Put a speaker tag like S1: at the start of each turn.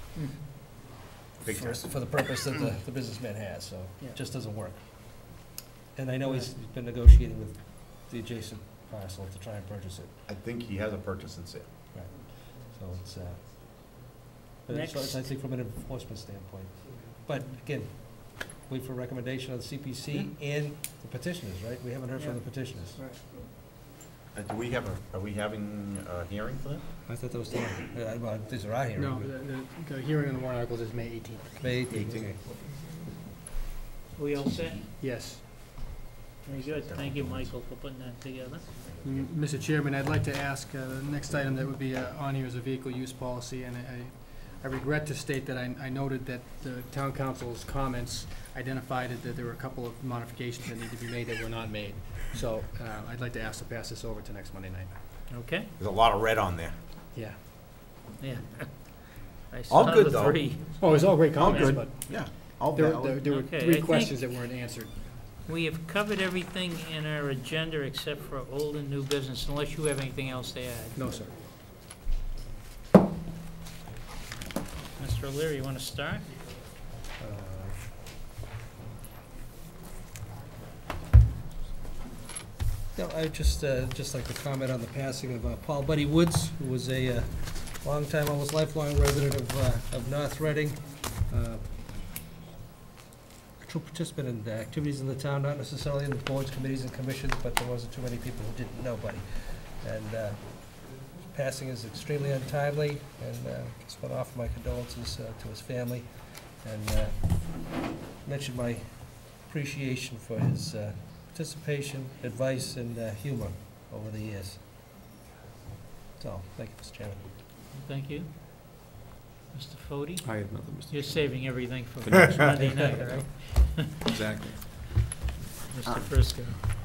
S1: Big
S2: for,
S1: time.
S2: for the purpose that the, the businessman has, so
S3: Yeah.
S2: it just doesn't work. And I know he's been negotiating with the adjacent parcel to try and purchase it,
S1: I think he has a purchase and sale.
S2: so it's, uh, but it's, it's, I think from an enforcement standpoint. But again, wait for recommendation on CPC and the petitioners, right? We haven't heard from the petitioners.
S1: Uh, Do we have a, are we having a hearing for that?
S2: I thought that was, the- uh, well, these are our hearing.
S4: No, the- the, the hearing on the warrant articles is May 18th.
S2: May eighteenth,
S1: Eighteenth.
S2: okay.
S3: We all set?
S4: Yes.
S3: Very good. Thank you, Michael, for putting that together. Mm-hmm.
S2: Mm-hmm.
S4: M- Mr. Chairman, I'd like to ask, uh, the next item that would be uh, on here is a vehicle use policy, and I- I I regret to state that I I noted that the town council's comments identified it that there were a couple of modifications that need to be made that were not made. So uh, I'd like to ask to pass this over to next Monday night.
S3: Okay?
S1: There's a lot of red on there.
S4: Yeah.
S3: Yeah. I
S1: All
S3: saw
S1: good,
S3: the
S1: though.
S3: three.
S4: Oh, it was all great
S1: All
S4: comments,
S1: good.
S4: but
S1: Yeah. All
S4: there
S1: valid.
S4: there- there were
S3: Okay, I
S4: three
S3: think-
S4: questions that weren't answered.
S3: We have covered everything in our agenda except for old and new business, unless you have anything else to add.
S4: No, sir.
S3: Mr. O'Leary, you want to start?
S2: Uh, No, I just, uh, just like to comment on the passing of uh, Paul Buddy Woods, who was a uh, longtime, almost lifelong resident of, uh, of North Reading. uh, True participant in the activities in the town, not necessarily in the boards, committees, and commissions, but there wasn't too many people who didn't know Buddy. And uh, his passing is extremely untimely, and uh, just want to offer my condolences uh, to his family. And uh, mention my appreciation for his uh, participation, advice, and uh, humor over the years. So, thank you, Mr. Chairman.
S3: Thank you. Mr. Fode?
S5: I have nothing, Mr. Chairman.
S3: You're saving everything for next Monday night, all right?
S5: Exactly.
S3: Mr. Frisco?